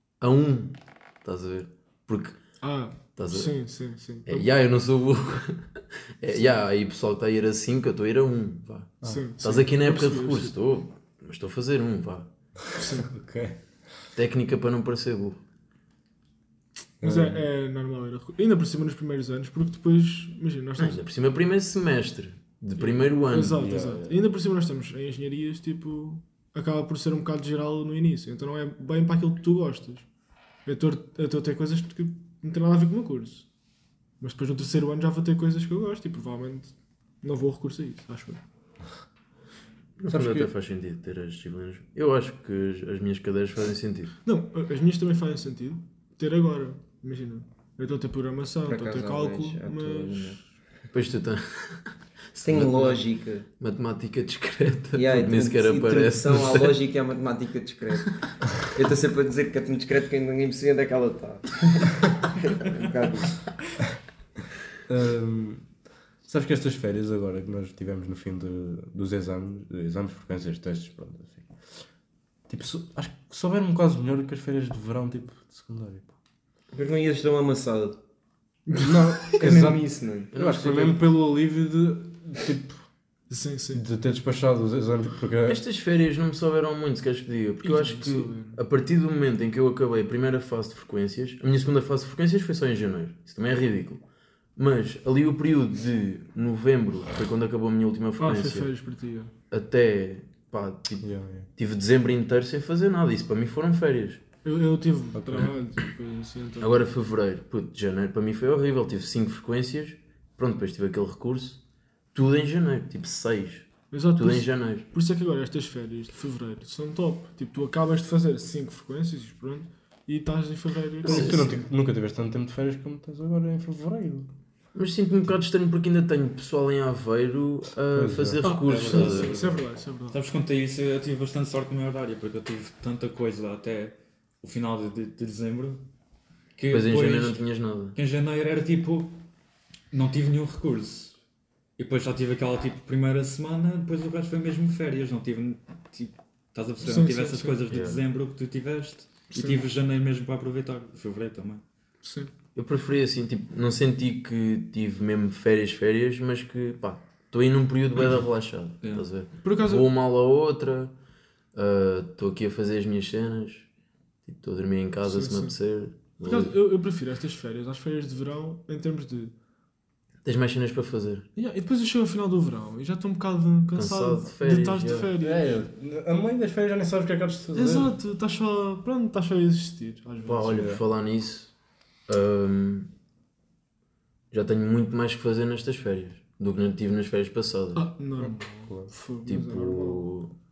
a um. Estás a ver? Porque. Ah, Estás a ver? sim, sim, sim. É, "Ya, eu não sou burro. É, "Ya, aí o pessoal está a ir a 5, eu estou a ir a 1. Um, vá. Sim, Estás sim. aqui na Eu época de percebi, recurso, estou. Mas estou a fazer um, vá. Ok. Técnica para não parecer burro. Mas é, é normal ir a recurso. Ainda por cima nos primeiros anos, porque depois, imagina, nós estamos. Ainda por cima, primeiro semestre, de primeiro é ano. Exato, Yeah, exato. yeah. E ainda por cima nós estamos em engenharias, tipo, acaba por ser um bocado geral no início. Então não é bem para aquilo que tu gostas. Eu estou eu estou a ter coisas que tipo, não têm nada a ver com o meu curso. Mas depois no terceiro ano já vou ter coisas que eu gosto e provavelmente não vou recurso a isso, acho eu. Não Sabes que- até faz sentido ter as disciplinas. Eu acho que as, as minhas cadeiras fazem sentido. Não, as minhas também fazem sentido ter agora. Imagina. Eu estou a ter programação, Por estou a ter acaso, algumas cálculo, já mas. estou Depois tu tens Tem Mas- lógica. matemática discreta, Yeah, porque nem sequer aparece. Introdução à lógica e à matemática discreta. Eu estou sempre a dizer que é tão discreto que ainda ninguém percebe onde é que ela está. um bocado isso. Hum, sabes que estas férias agora que nós tivemos no fim de- dos exames, de exames, frequências, testes, pronto, assim. Tipo, sou- acho que souberam quase melhor do que as férias de verão, tipo, de secundário. pá. Mas não ias tão amassado. Não, É mesmo isso, não Eu acho que foi mesmo pelo alívio de, de, tipo, Sim, sim. de ter despachado os exames, porque é, Estas férias não me souberam muito, se queres que diga, porque eu acho que a partir do momento em que eu acabei a primeira fase de frequências, a minha segunda fase de frequências foi só em janeiro. Isso também é ridículo. Mas ali o período de novembro, que foi quando acabou a minha última Ah, foi frequência, férias para ti. é. até pá, tipo, Yeah, yeah. tive dezembro inteiro sem fazer nada. Isso para mim foram férias. Eu, eu tive trabalho, coisas assim, então. Agora fevereiro, puto, de janeiro para mim foi horrível. Tive 5 frequências, pronto, depois tive aquele recurso. Tudo em janeiro, tipo 6. Tudo Exato, por em isso- janeiro. Por isso é que agora estas férias de fevereiro são top. Tipo, tu acabas de fazer 5 frequências e pronto, e estás em fevereiro. e Tu, acabas. tu não ti- nunca tiveste tanto tempo de férias como tens agora em fevereiro. Mas sinto-me um bocado estranho porque ainda tenho pessoal em Aveiro a Pois é. fazer Ah, recursos. é estás a verdade, ver? Isso é verdade, isso é verdade. Sabes quanto a isso? Eu tive bastante sorte na minha área, porque eu tive tanta coisa até o final de, de- de dezembro Que Depois em depois- janeiro não tinhas nada. que em janeiro era tipo, não tive nenhum recurso. E depois só tive aquela tipo primeira semana, depois o resto foi mesmo férias, não tive tipo, estás a perceber, Sim, não tive sim, essas sim. coisas de Yeah. dezembro que tu tiveste e Sim. tive janeiro mesmo para aproveitar, fevereiro também. Sim. Eu preferi assim, tipo, não senti que tive mesmo férias, férias, mas que pá, estou aí num período bem relaxado. É. Yeah. Estás a ver? Por acaso, Vou uma aula a outra, ah, estou aqui a fazer as minhas cenas, tipo, estou a dormir em casa se Sim, me sim. apetecer. por Vou- acaso eu, eu prefiro estas férias às férias de verão em termos de. Tens mais cenas para fazer. Yeah, e depois eu chego ao final do verão e já estou um bocado cansado, Cansado de férias, de estar de yeah. férias. É, a meio das férias já nem sabes o que é que há de fazer. Exato, estás só. Pronto, estás só a existir às vezes. Pá, olha, é. por falar nisso, hum, já tenho muito mais que fazer nestas férias do que não tive nas férias passadas. Ah, normal. Claro. Fogo, mas é normal. tipo,